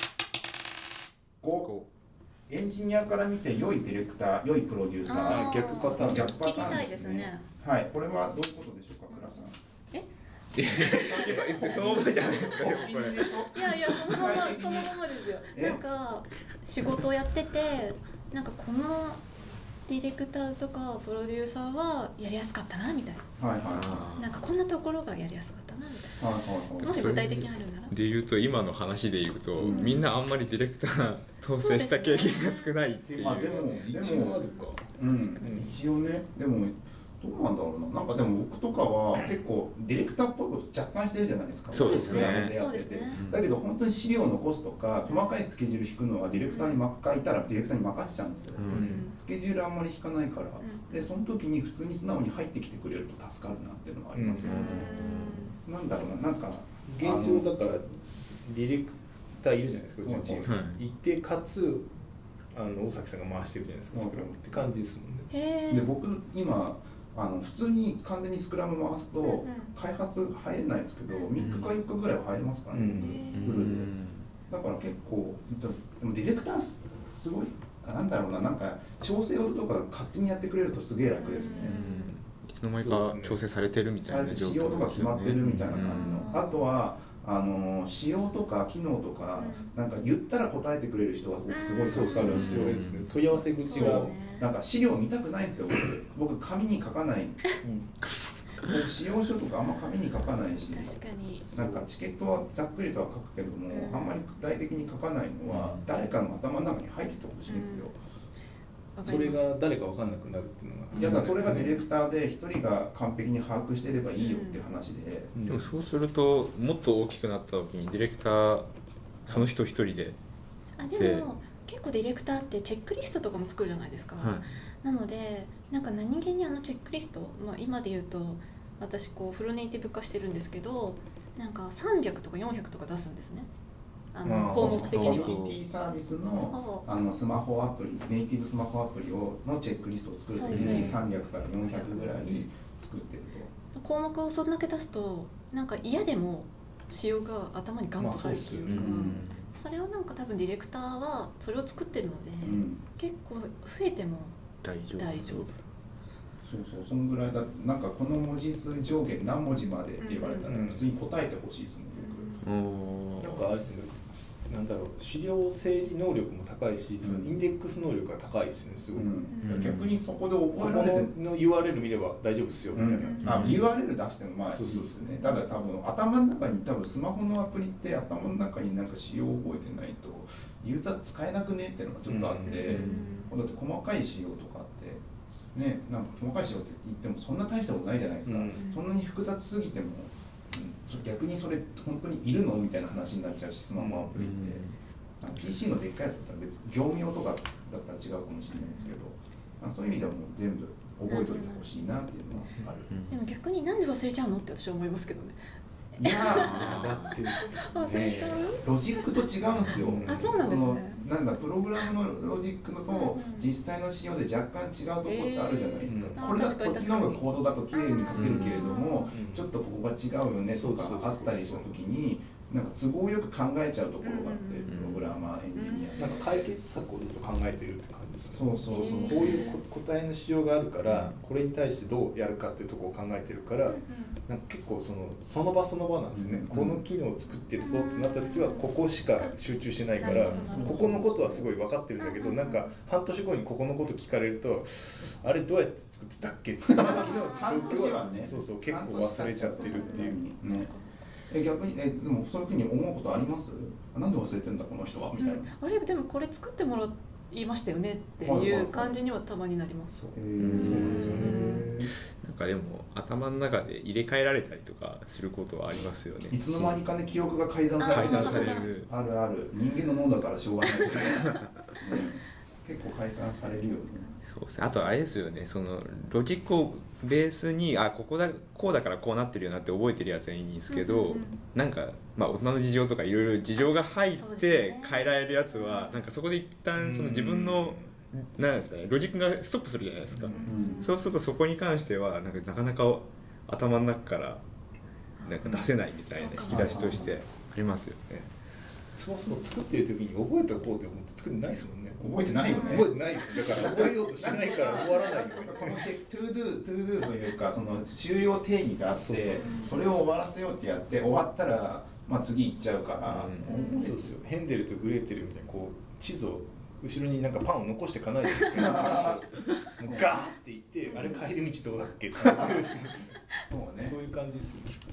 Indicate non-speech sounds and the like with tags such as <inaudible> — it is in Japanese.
5エンジニアから見て良いディレクター良いプロデューサーあー逆パターン逆パターン聞きたいですねはいこれはどういうことでしょうか倉さん今そのままじゃないですかでもこお気に入りれでしょいやいやそのままそのままですよえなんか仕事をやっててなんかこのディレクターとかプロデューサーはやりやすかったなみたいはいはいはいななんかこんなところがやりやすかったなみたいはいはなもし具体的にあるならで言うと今の話で言うと、んみんなあんまりディレクター当選した経験が少ないっていいはいうまあでもでもかうん、一応ねでもどうなんだろうななんかでも僕とかは結構ディレクターっぽいこと若干してるじゃないですかそうですね僕らでやっててそうですねだけど本当に資料を残すとか細かいスケジュール引くのはディレクターに任いたらディレクターに任せちゃうんですよ、うんスケジュールあんまり引かないから、んでその時に普通に素直に入ってきてくれると助かるなっていうのはありますよね、なんだろうななんか現状だからディレクターいるじゃないですかうちのチーム、、はいてかつあの大崎さんが回してるじゃないですかうんスクラムって感じですもんねへでえ僕今あの普通に完全にスクラム回すと、うんうん開発入れないですけど3日か4日ぐらいは入れますからね、うんフルでだから結構でもディレクターすすごいなんだろうななんか調整とか勝手にやってくれるとすげえ楽ですね、いつの間にか調整されてるみたさいれなて状仕様とか況で決すまよっね。てるみたいな感じうんのあとはあの仕様とか機能とか、なんか言ったら答えてくれる人が僕すごい助かるんですすよ、ごいですね問い合わせ口そうでがすねなんか資料見たくないんですよ僕僕紙に書かない僕仕様書とかあんま紙に書かないし確かになんかチケットはざっくりとは書くけども、うんあんまり具体的に書かないのは、うん誰かの頭の中に入っててほしいんですよ、わかそれりますが誰か分かんなくなるっていうのがいやだからそれがディレククターで一人が完璧に把握してればいいよって話で、でもそうするともっと大きくなった時にディレクターその人一人で、あででも結構ディレクターってチェックリストとかも作るじゃないですか、はなのでなんか何気にあのチェックリスト、まあ、今で言うと私こうフルネイティブ化してるんですけどなんか300とか400とか出すんですねあの項目的コにミは。ュニティサービスのそうあのスマホアプリネイティブスマホアプリをのチェックリストを作るそうとできすにそう300から400ぐらい作ってると項目をそんだけ出すとなんか嫌でも仕様が頭にガンと入るというか、まあそれをなんか多分ディレクターはそれを作ってるので、うん結構増えても大丈夫大丈夫そうそうそんぐらいだなんかこの文字数上限何文字までって言われたらうん普通に答えてほしいですね僕おなんーかあれですねなんだろう資料整理能力も高いし、そのインデックス能力が高いですよねすごく、うんうん逆にそこでこ覚えられてもの URL 見れば大丈夫ですよみたいな、うんあ URL 出してもまあいそういそうですねただ多分頭の中に多分スマホのアプリって頭の中になんか仕様を覚えてないとユーザー使えなくねっていうのがちょっとあって、うんこれだって細かい仕様とかってねなんか細かい仕様って言ってもそんな大したことないじゃないですか、うんそんなに複雑すぎても、うんそれ逆にそれ本当にいるのみたいな話になっちゃうしスマホアプリって、なんか PC のでっかいやつだったら別に業務用とかだったら違うかもしれないですけどまあそういう意味ではもう全部覚えておいてほしいなっていうのはある。うんでも逆になんで忘れちゃうのって私は思いますけどねいやだって <laughs> 忘れちゃう、ーロジックと違うんですよ。あそうなんですねそのなんだプログラムのロジックのとうん実際の仕様で若干違うところってあるじゃないですか。えーうんこれだあ確かにこっちの方がコードだと綺麗に書けるけれどもう、んちょっとここが違うよねとかそうそうそうそうあったりした時に、なんか都合よく考えちゃうところがあって、うんプログラマーエンジニアって。なんか解決策をずっと考えてるって感じですそねうそうそう。うんこういうこ答えの仕様があるからこれに対してどうやるかっていうところを考えてるからなんか結構そのその場その場なんですよね、うんこの機能を作ってるぞってなった時はここしか集中してないかならるほどなるこほどこのことはすごい分かってるんだけどうんなんか半年後にここのこと聞かれるとあれどうやって作ってたっけっていう半年はね、そうそう結構忘れちゃってるっていう。半年経っちゃったねえ逆にえでもそういうふうに思うことあります？あなんで忘れてんだこの人はみたいな。あれでもこれ作ってもらいましたよねってはいはいいはいう感じにはたまになりますそうえそうなんですよねなんかでも頭の中で入れ替えられたりとかすることはありますよねいつの間にかね記憶が改ざんされ改てざるんされるあるある人間の脳だからしょうがないけど、うん結構改ざんされるよねそうですねあとあれですよねそのロジックをベースにあここだこうだからこうなってるよなって覚えてるやつはいいんですけど、うんうんうんなんか、まあ、大人の事情とかいろいろ事情が入っそうですてね変えられるやつは、なんかそこで一旦その自分の、なんですかねロジックがストップするじゃないですか、んそうするとそこに関してはなんかなかなか頭の中からなんか出せないみたいなそうか引き出しとしてありますよねそもそも作ってる時に覚えておこうと思って作ってないですもんね覚えてないよね覚えてないよだから覚えようとしないから終わらないよなんとかこのチェックトゥードゥトゥードゥというかその終了定義があってそうそうそれを終わらせようってやって終わったら、まあ、次行っちゃうから、うんそうですよヘンデルとグレーテルみたいにこう地図を後ろになんかパンを残してかないでもうガーって行ってあれ帰り道どうだっけってそうねそういう感じですよね